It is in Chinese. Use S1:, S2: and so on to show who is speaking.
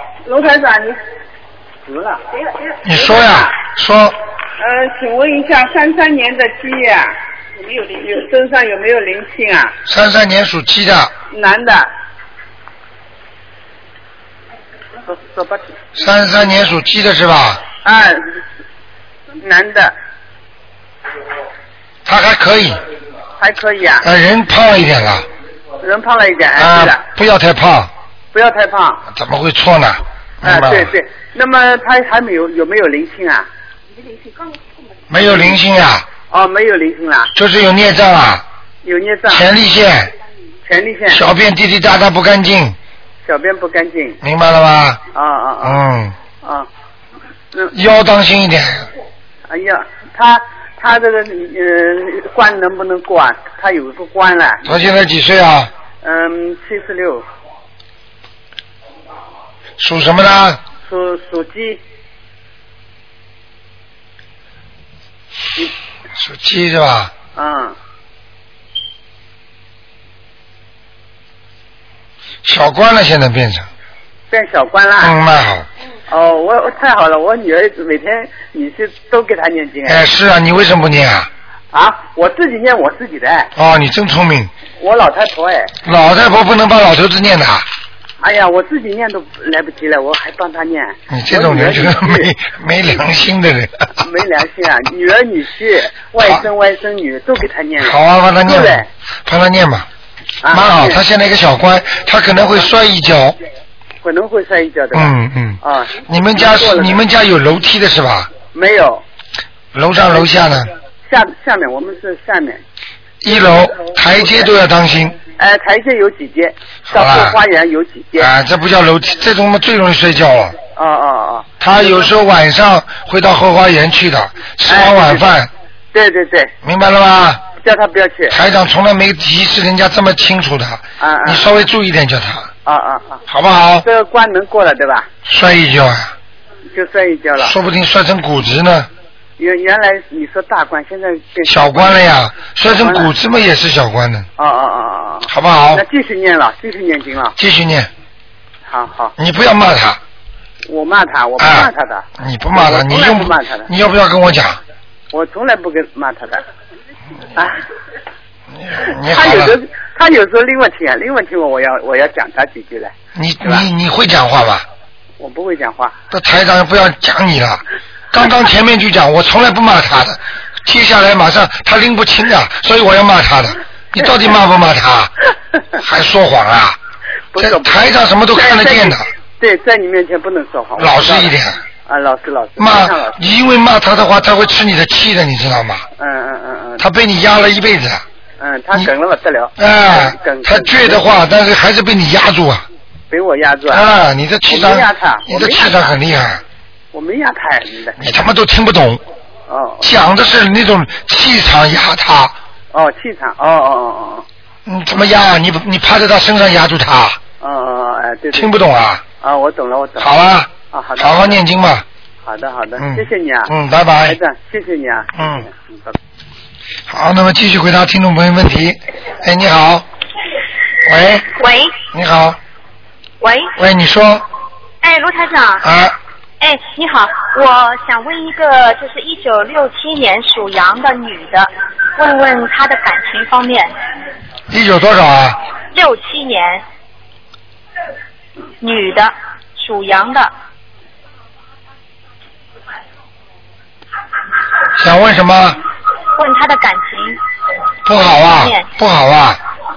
S1: 卢台长，你，
S2: 你说呀，说，
S1: 呃，请问一下，三三年的鸡呀、有没有灵？有身上有没有灵性啊？
S2: 三三年属鸡的，
S1: 男的。
S2: 三三年属鸡的是吧？
S1: 哎，男的
S2: 他还可以，
S1: 还可以啊，
S2: 呃，人胖了一点了，
S1: 人胖了一点，哎，
S2: 啊
S1: 是的，，
S2: 不要太胖，
S1: 不要太胖。
S2: 怎么会错呢？
S1: 哎
S2: 明，白
S1: 对
S2: 吗？
S1: 对，那么他还没有有没有灵性啊？
S2: 没有灵性啊，
S1: 哦，没有灵性啦，
S2: 就是有孽障啊。
S1: 有孽障，
S2: 前列腺、
S1: 前列腺，
S2: 小便滴滴答答不干净，
S1: 小便不干净。
S2: 明白了吗？
S1: 啊啊啊
S2: 嗯，
S1: 啊！
S2: 腰当心一点，
S1: 哎呀，他他这个呃关能不能关？他有一个关了，
S2: 他现在几岁啊？
S1: 嗯，七十六，
S2: 属什么呢？
S1: 属属鸡，
S2: 属鸡是吧？
S1: 嗯，
S2: 小官了，现在变成，
S1: 变小关了。
S2: 嗯，那好。
S1: 哦，我我太好了，我女儿每天女婿都给她念经
S2: 哎，是啊，你为什么不念啊？
S1: 啊，我自己念我自己的，
S2: 哦，你真聪明，
S1: 我老太婆哎，
S2: 老太婆不能帮老头子念的，啊
S1: 哎呀，我自己念都来不及了，我还帮她念。
S2: 你哎这种人就是
S1: 哦我女儿女
S2: 没没良心的人。
S1: 婿没良心啊！女儿、女婿、外甥、外甥女都给她念了。
S2: 好啊，帮他念
S1: 对
S2: 吧，帮他念吧，
S1: 啊
S2: 蛮好。
S1: 是
S2: 他现在一个小官，他可能会摔一跤。
S1: 可能会摔一跤的吧。
S2: 嗯嗯。
S1: 啊，
S2: 你们家
S1: 做了
S2: 你们家有楼梯的是吧？
S1: 没有，
S2: 楼上楼下呢？
S1: 下下面我们是下面，
S2: 一楼台阶都要当心
S1: 哎，台阶有几阶，
S2: 好
S1: 到
S2: 啦
S1: 后花园有几阶。
S2: 啊！这不叫楼梯，这种嘛最容易摔跤了。
S1: 哦哦哦，
S2: 他有时候晚上会到后花园去的，吃完晚饭，
S1: 哎对对对，
S2: 明白了吗？
S1: 叫他不要去。
S2: 台长从来没提示人家这么清楚的，
S1: 啊啊
S2: 你稍微注意点叫他，
S1: 啊啊啊！
S2: 好不好？
S1: 这个关能过了对吧？
S2: 摔一跤啊，
S1: 就摔一跤了。
S2: 说不定摔成骨折呢，
S1: 原原来你说大关，现在变
S2: 小关了。呀，摔成骨折嘛也是小关的，
S1: 哦哦哦哦
S2: 好不好
S1: 哦，那？继续念了，继续念经了。
S2: 继续念，
S1: 好好，
S2: 你不要骂他，
S1: 我骂他，我不骂他的，
S2: 你不骂他，
S1: 我
S2: 你
S1: 从来
S2: 用
S1: 不骂他的
S2: 你要不要跟我讲？
S1: 我从来不跟骂他的。啊，
S2: 你
S1: 他
S2: 好
S1: 有
S2: 了
S1: 时，候他有时候拎问题啊，拎问题我我要我要讲他几句来，
S2: 你
S1: 吧
S2: 你你会讲话吧？
S1: 我不会讲话。
S2: 这台长不要讲你了，刚刚前面就讲，我从来不骂他的，接下来马上他拎不清啊，所以我要骂他的。你到底骂不骂他？还说谎啊？
S1: 不
S2: 这
S1: 是
S2: 台上什么都看得见的
S1: 在在你对，在你面前不能说谎，
S2: 老实一点
S1: 我知道了。啊，老实老实，
S2: 骂
S1: 非常老实。
S2: 你因为骂他的话，他会吃你的气的，你知道吗？
S1: 嗯嗯嗯嗯
S2: 他被你压了一辈子，
S1: 嗯，他梗了不得了，
S2: 啊
S1: 梗，
S2: 他倔的话，但是还是被你压住啊，
S1: 被我压住啊，
S2: 啊，你的气场
S1: 我没压他，
S2: 你的
S1: 我没压
S2: 气场很厉害，
S1: 我没压他呀，你的
S2: 你他妈都听不懂，
S1: 哦
S2: 讲的是那种气场压他，
S1: 哦气场，哦哦哦
S2: 你怎么压？啊你你趴在他身上压住他，
S1: 哦哦哦哎，对对
S2: 听不懂啊？
S1: 啊，我懂了我懂了，
S2: 好啊，
S1: 啊好的
S2: 好好念经吧。
S1: 好的好的
S2: 嗯，
S1: 谢谢你啊，
S2: 嗯，拜拜
S1: 台。长，谢谢你啊，
S2: 嗯
S1: 谢谢嗯，拜拜。
S2: 好，那么继续回答听众朋友问题。哎，你好。喂，
S3: 喂
S2: 你好。
S3: 喂，
S2: 喂，你说
S3: 哎，卢台长，
S2: 啊？
S3: 哎，你好，我想问一个，就是一九六七年属羊的女的，问问她的感情方面。
S2: 一九多少啊？
S3: 六七年，女的，属羊的，
S2: 想问什么？
S3: 问她的感情。
S2: 不好啊，不好啊，